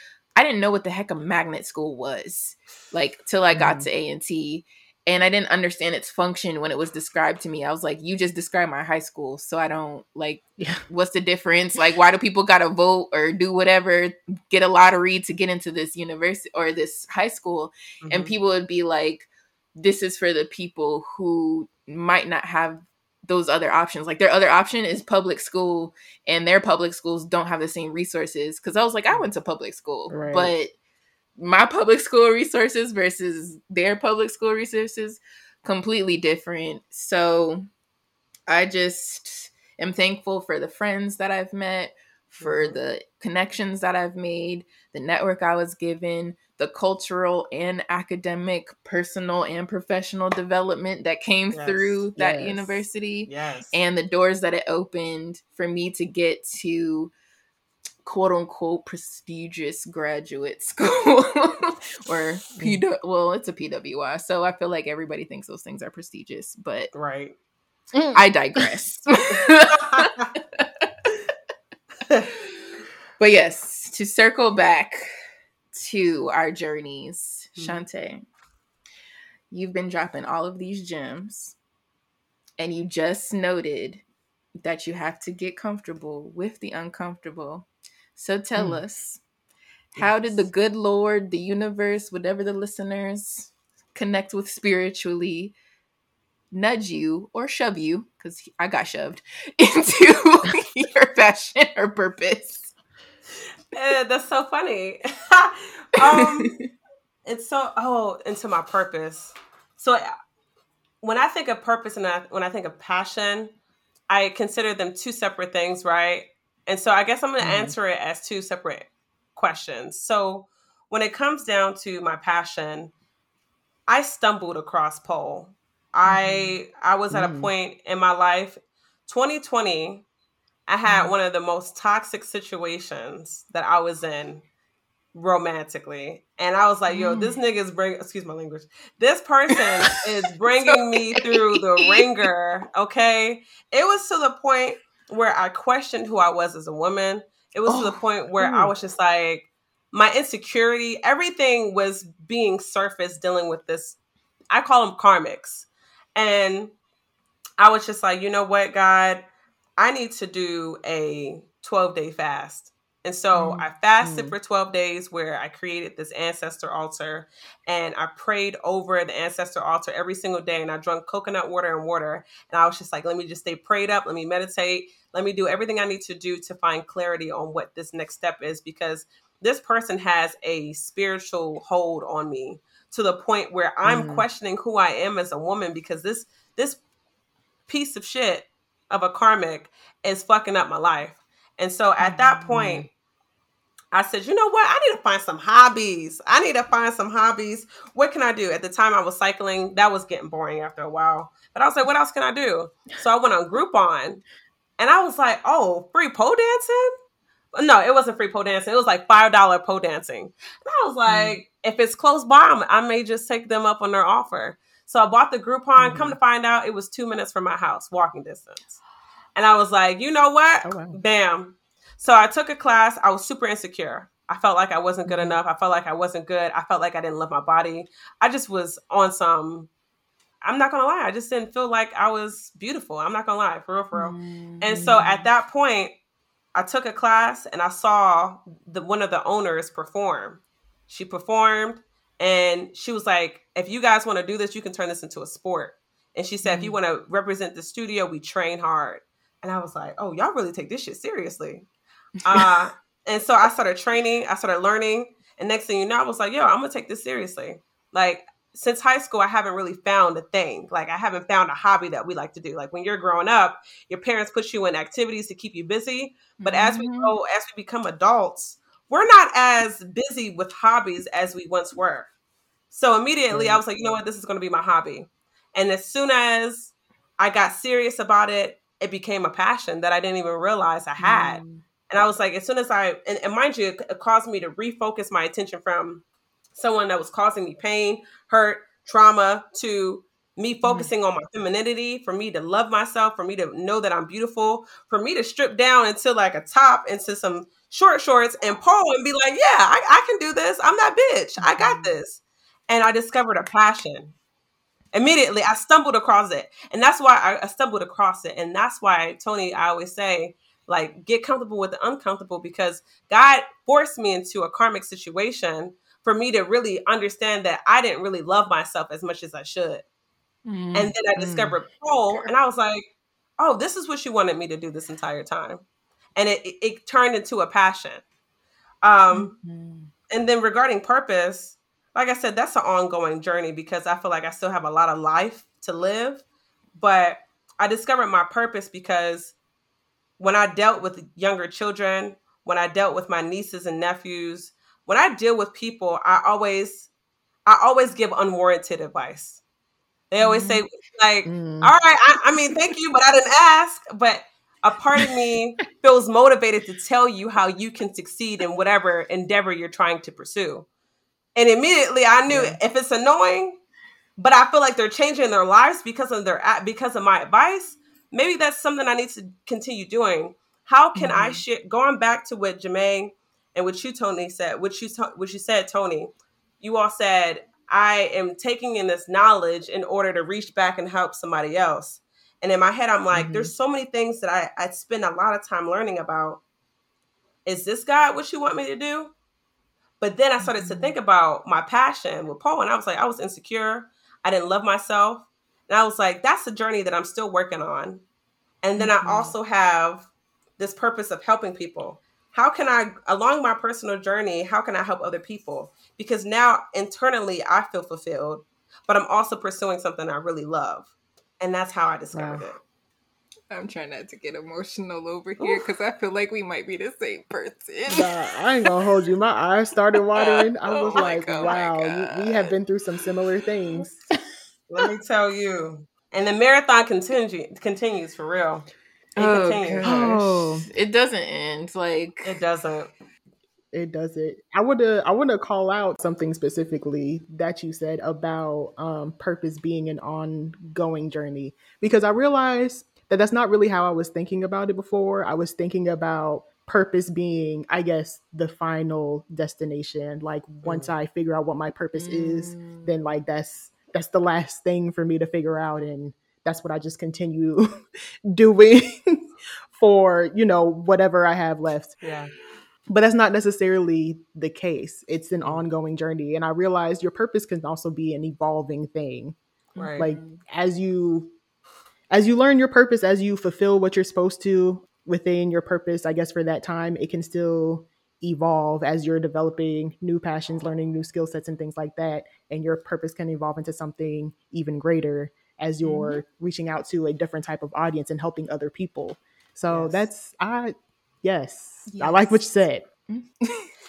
I didn't know what the heck a magnet school was like till I got Mhm. to A&T and I didn't understand its function when it was described to me. I was like, you just described my high school, so I don't like Yeah. what's the difference? Like why do people got to vote or do whatever, get a lottery to get into this university or this high school? and Mhm. people would be like this is for the people who might not have those other options like their other option is public school and their public schools don't have the same resources because i was like i went to public school Right. but my public school resources versus their public school resources completely different so i just am thankful for the friends that i've met for Mhm. the connections that i've made the network i was given the cultural and academic personal and professional development that came Yes. through that Yes. university Yes. and the doors that it opened for me to get to quote unquote prestigious graduate school or PW well it's a PWI so I feel like everybody thinks those things are prestigious but right. I digress but yes to circle back to our journeys Mhm. Shantae you've been dropping all of these gems and you just noted that you have to get comfortable with the uncomfortable. So tell Mm. us, how did the good Lord, the universe, whatever the listeners connect with spiritually, nudge you or shove you, because I got shoved, into your passion or purpose? Eh, that's so funny. um, it's so oh into my purpose. So uh, when I think of purpose and I, when I think of passion, I consider them two separate things, right? And so I guess I'm going to Mhm. answer it as two separate questions. So when it comes down to my passion, I stumbled across pole. I I was at a Mm. point in my life, 2020. I had Mhm. one of the most toxic situations that I was in romantically. And I was like, yo, this nigga's bring excuse my language. This person is bringing me through the ringer, okay? It was to the point where I questioned who I was as a woman. It was to the Oh, point where I mm. was just like my insecurity, everything was being surfaced dealing with this I call them karmics. And I was just like, you know what, God, I need to do a 12 day fast. And so mm. I fasted mm. for 12 days where I created this ancestor altar and I prayed over the ancestor altar every single day. And I drank coconut water and water. And I was just like, let me just stay prayed up. Let me meditate. Let me do everything I need to do to find clarity on what this next step is because this person has a spiritual hold on me to the point where I'm mm. questioning who I am as a woman because this this piece of shit of a karmic is fucking up my life. And so at that mm-hmm. point, I said, you know what? I need to find some hobbies. I need to find some hobbies. What can I do? At the time I was cycling, that was getting boring after a while. But I was like, what else can I do? So I went on Groupon and I was like, oh, free pole dancing? No, it wasn't free pole dancing. It was like $5 pole dancing. And I was mm. like, mm. if it's close by, I may just take them up on their offer. So I bought the Groupon. Mm. Come to find out, it was two minutes from my house, walking distance. And I was like, you know what? Oh, wow. Bam. So I took a class. I was super insecure. I felt like I wasn't good enough. I felt like I wasn't good. I felt like I didn't love my body. I just was on some. I'm not gonna lie. I just didn't feel like I was beautiful. I'm not gonna lie, for real, for real. Mm-hmm. And so at mm. that point, I took a class and I saw the one of the owners perform. She performed and she was like, "If you guys want to do this, you can turn this into a sport." And she said, mm-hmm. "If you mm. want to represent the studio, we train hard." And I was like, oh, y'all really take this shit seriously. Uh, and so I started training, I started learning. And next thing you know, I was like, yo, I'm gonna take this seriously. Like since high school, I haven't really found a thing. Like I haven't found a hobby that we like to do. Like when you're growing up, your parents put you in activities to keep you busy. But mm-hmm. as we mm-hmm. go, as we become adults, we're not as busy with hobbies as we once were. So immediately I was like, you know what, this is gonna be my hobby. And as soon as I got serious about it, it became a passion that I didn't even realize I had. Mm. And I was like, as soon as I, and, and mind you, it caused me to refocus my attention from someone that was causing me pain, hurt, trauma to me mm. focusing mm. on my femininity, for me to love myself, for me to know that I'm beautiful, for me to strip down into like a top, into some short shorts and pull and be like, yeah, I, I can do this. I'm that bitch. I got mm-hmm. this. And I discovered a passion immediately I stumbled across it. And that's why I, I stumbled across it. And that's why, Tony, I always say, like, get comfortable with the uncomfortable because God forced me into a karmic situation for me to really understand that I didn't really love myself as much as I should. Mm-hmm. And then I discovered pole, and I was like, oh, this is what you wanted me to do this entire time. And it, it, it turned into a passion. Um, mm-hmm. And then regarding purpose, like I said, that's an ongoing journey because I feel like I still have a lot of life to live. But I discovered my purpose because when I dealt with younger children, when I dealt with my nieces and nephews, when I deal with people, I always I always give unwarranted advice. They always say like, mm. "All right, I, I mean, thank you, but I didn't ask." But a part of me feels motivated to tell you how you can succeed in whatever endeavor you're trying to pursue. And immediately I knew yeah. if it's annoying, but I feel like they're changing their lives because of their because of my advice, maybe that's something I need to continue doing. How can mm-hmm. I share going back to what Jamae and what you Tony said, what you what you said, Tony, you all said, I am taking in this knowledge in order to reach back and help somebody else. And in my head, I'm like, mm-hmm. there's so many things that I, I spend a lot of time learning about. Is this God what you want me to do? But then I started to think about my passion with pole, and I was like, I was insecure. I didn't love myself. And I was like, that's a journey that I'm still working on. And then mm-hmm. I also have this purpose of helping people. How can I, along my personal journey, how can I help other people? Because now internally I feel fulfilled, but I'm also pursuing something I really love. And that's how I discovered wow. it. I'm trying not to get emotional over here because I feel like we might be the same person. Nah, I ain't gonna hold you. My eyes started watering. I oh was oh like, God, wow, we have been through some similar things. Let me tell you. And the marathon continue, continues for real. It oh, continues. Oh, it doesn't end. Like it doesn't. It doesn't. I would I want to call out something specifically that you said about um, purpose being an ongoing journey because I realized that that's not really how I was thinking about it before. I was thinking about purpose being, I guess, the final destination. Like once mm. I figure out what my purpose mm. is, then like that's that's the last thing for me to figure out and that's what I just continue doing for, you know, whatever I have left. Yeah. but that's not necessarily the case. It's an ongoing journey. And I realized your purpose can also be an evolving thing. Right. Like as you as you learn your purpose, as you fulfill what you're supposed to within your purpose, I guess for that time, it can still evolve as you're developing new passions, learning new skill sets and things like that. And your purpose can evolve into something even greater as you're mm-hmm. reaching out to a different type of audience and helping other people. So yes. that's I yes, yes, I like what you said. and